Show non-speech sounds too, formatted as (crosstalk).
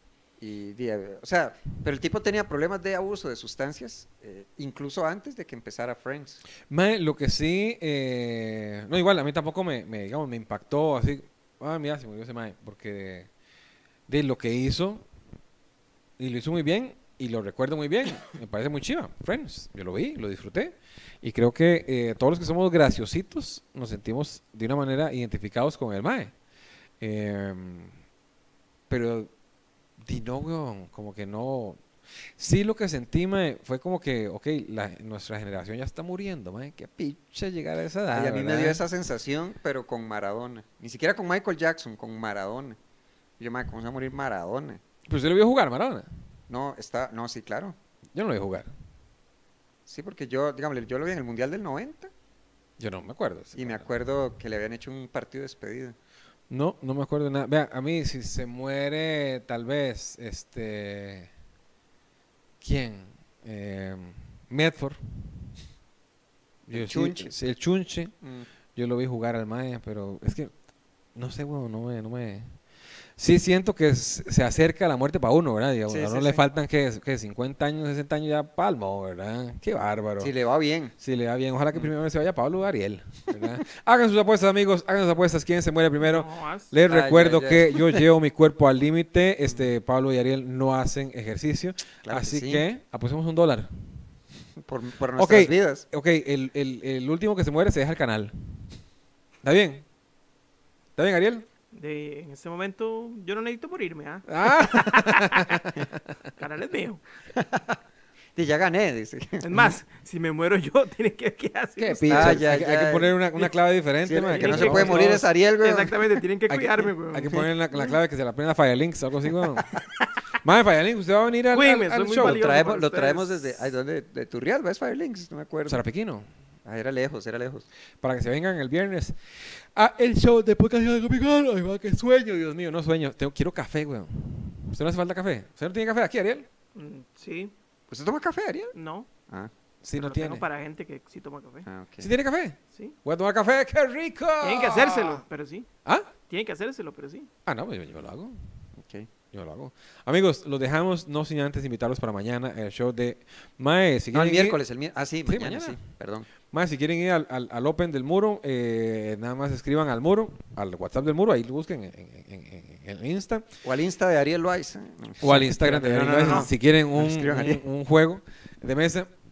Y, di- eh, o sea, pero el tipo tenía problemas de abuso de sustancias, eh, incluso antes de que empezara Friends. Mae, lo que sí, eh, no igual, a mí tampoco me, me, digamos, me impactó así, ah, mira, se murió ese mae, porque de, de lo que hizo, y lo hizo muy bien, y lo recuerdo muy bien, me parece muy chiva, Friends, yo lo vi, lo disfruté, y creo que eh, todos los que somos graciositos nos sentimos de una manera identificados con el mae, Em, pero, di no, weón, como que no, Sí, lo que sentí, mae, fue como que, ok, la- nuestra generación ya está muriendo, mae, qué picha llegar a esa edad, y a mí me ¿verdad? dio esa sensación, pero con Maradona. Ni siquiera con Michael Jackson, con Maradona. Y Yo, "Ma, ¿cómo se va a morir Maradona? Pero usted Pues lo vio jugar, Maradona. No, está, no, sí, claro. Yo no lo vi jugar. Sí, porque yo, dígame, yo lo vi en el Mundial del 90 Yo no me acuerdo. y me acuerdo que le habían hecho un partido de despedida. No, no me acuerdo de nada. Vea, a mí si se muere, tal vez, este... ¿Quién? Eh, Medford. El Yo sí- Chunche. sí, el Chunche. Mm. Yo lo vi jugar al Mae, pero es que no sé, weón, no me, no me. Sí siento que s- se acerca la muerte para uno, ¿verdad? Y a Sí, uno sí, le sí. faltan que, 50 años, 60 años ya palmo, ¿verdad? Qué bárbaro. Si le va bien. Si le va bien, ojalá Mm. que primero se vaya Pablo Ariel. ¿verdad? (laughs) hagan sus apuestas, amigos, hagan sus apuestas. ¿Quién se muere primero? No, vas. Les Ay, recuerdo ay, que (laughs) yo llevo mi cuerpo al límite. Este Pablo y Ariel no hacen ejercicio. Claro que así sí. que apuestemos un dólar. Por, por nuestras Ok. vidas. Ok, el, el- el último que se muere se deja el canal. ¿Está bien? ¿Está bien, Ariel? De, en este momento yo no necesito morirme, (laughs) ¿ah? (laughs) Ah, Canal (laughs) es mío. Y ya gané, (laughs) dice. Es más, si me muero yo, (laughs) tiene que quedarse. qué ustedes. picha. ya, Ah, hay, que- hay ya. que poner una, una clave diferente. Sí, el man, que no nos se puede vamos morir todos. es Ariel, güey. Exactamente, tienen que Hay que- cuidarme, weón. Hay que poner la, la clave que se la prenda Firelinks o algo así, (laughs) weón. Madre, Firelinks, usted va a venir al, al, Cuídeme, al soy muy show. Lo valioso traemos, para lo traemos ustedes. desde. Ay, ¿dónde? De Turrial, ¿ves Firelinks? No me acuerdo. Sarapequino, Ah, era lejos, era lejos. para que se vengan el viernes a el show de podcast de Copicano. Ay, va, qué sueño, Dios mío, no sueño. Tengo, quiero café, weón. ¿Usted no hace falta café? ¿Usted no tiene café aquí, Ariel? Mm, Sí, Pues, ¿Usted toma café, Ariel? No, Ah, Sí, pero no lo tiene. Tengo para gente que sí toma café. ah, ok. ¿Sí tiene café? Sí. Voy a tomar café, qué rico. Tienen que hacérselo, pero sí. ¿Ah? Tienen que hacérselo, pero sí. Ah, no, pues yo, yo lo hago. ok. Yo lo hago. Amigos, los dejamos, no sin antes invitarlos para mañana el show de Mae. Si No, el quieren ir- miércoles, el miércoles. Ah, sí, Sí, mañana, mañana. sí, perdón. Mae, si quieren ir al, al- al Open del Muro, eh, nada más escriban al Muro, al WhatsApp del Muro, ahí lo busquen en, en- en- en el Insta. O al Insta de Ariel ¿eh? Loaiza. No, (laughs) O al Instagram de no, Ariel no, no, Loaiza, no. si quieren un, escriban ahí. un- un juego de mesa.